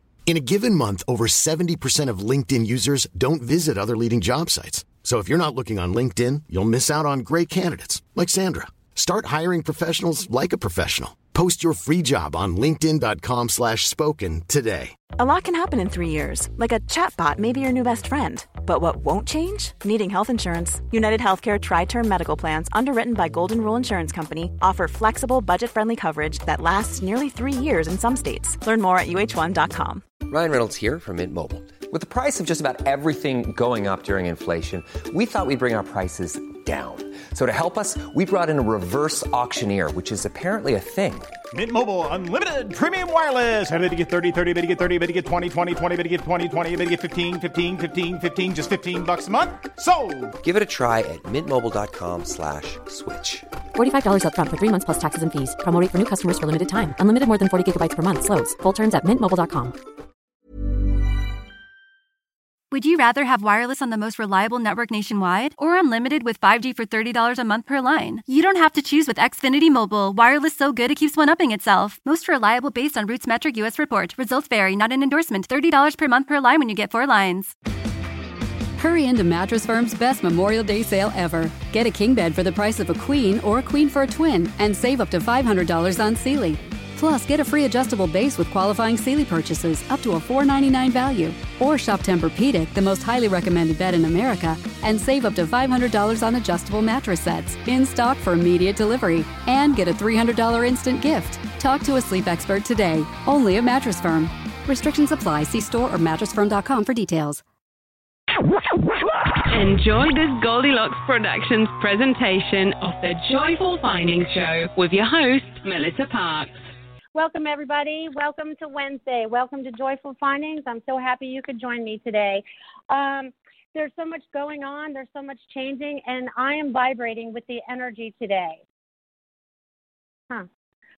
In a given month, over 70% of LinkedIn users don't visit other leading job sites. So if you're not looking on LinkedIn, you'll miss out on great candidates like Sandra. Start hiring professionals like a professional. Post your free job on linkedin.com slash spoken today. A lot can happen in three years, like a chatbot may be your new best friend. But what won't change? Needing health insurance. United Healthcare Tri-Term Medical Plans, underwritten by Golden Rule Insurance Company, offer flexible, budget-friendly coverage that lasts nearly three years in some states. Learn more at uh1.com. Ryan Reynolds here from Mint Mobile. With the price of just about everything going up during inflation, we thought we'd bring our prices down. So to help us, we brought in a reverse auctioneer, which is apparently a thing. Mint Mobile unlimited premium wireless. Have to get 30, 30, bit to get 30, bit to get 20, 20, 20, bit to get 20, 20, bit to get 15, 15, 15, 15 just 15 bucks a month. So, Give it a try at mintmobile.com slash switch. $45 upfront for 3 months plus taxes and fees. Promo rate for new customers for limited time. Unlimited more than 40 gigabytes per month slows. Full terms at mintmobile.com. Would you rather have wireless on the most reliable network nationwide or unlimited with 5G for $30 a month per line? You don't have to choose with Xfinity Mobile. Wireless so good it keeps one upping itself. Most reliable based on RootMetrics US report. Results vary, not an endorsement. $30 per month per line when you get four lines. Hurry into Mattress Firm's best Memorial Day sale ever. Get a king bed for the price of a queen or a queen for a twin and save up to $500 on Sealy. Plus, get a free adjustable base with qualifying Sealy purchases up to a 499 value. Or shop Tempur-Pedic, the most highly recommended bed in America, and save up to $500 on adjustable mattress sets in stock for immediate delivery. And get a $300 instant gift. Talk to a sleep expert today, only at Mattress Firm. Restrictions apply. See store or mattressfirm.com for details. Enjoy this Goldilocks Productions presentation of the Joyful Findings Show with your host, Melissa Parks. Welcome, everybody. Welcome to Wednesday. Welcome to Joyful Findings. I'm so happy you could join me today. Um, there's so much going on, there's so much changing, and I am vibrating with the energy today. Huh.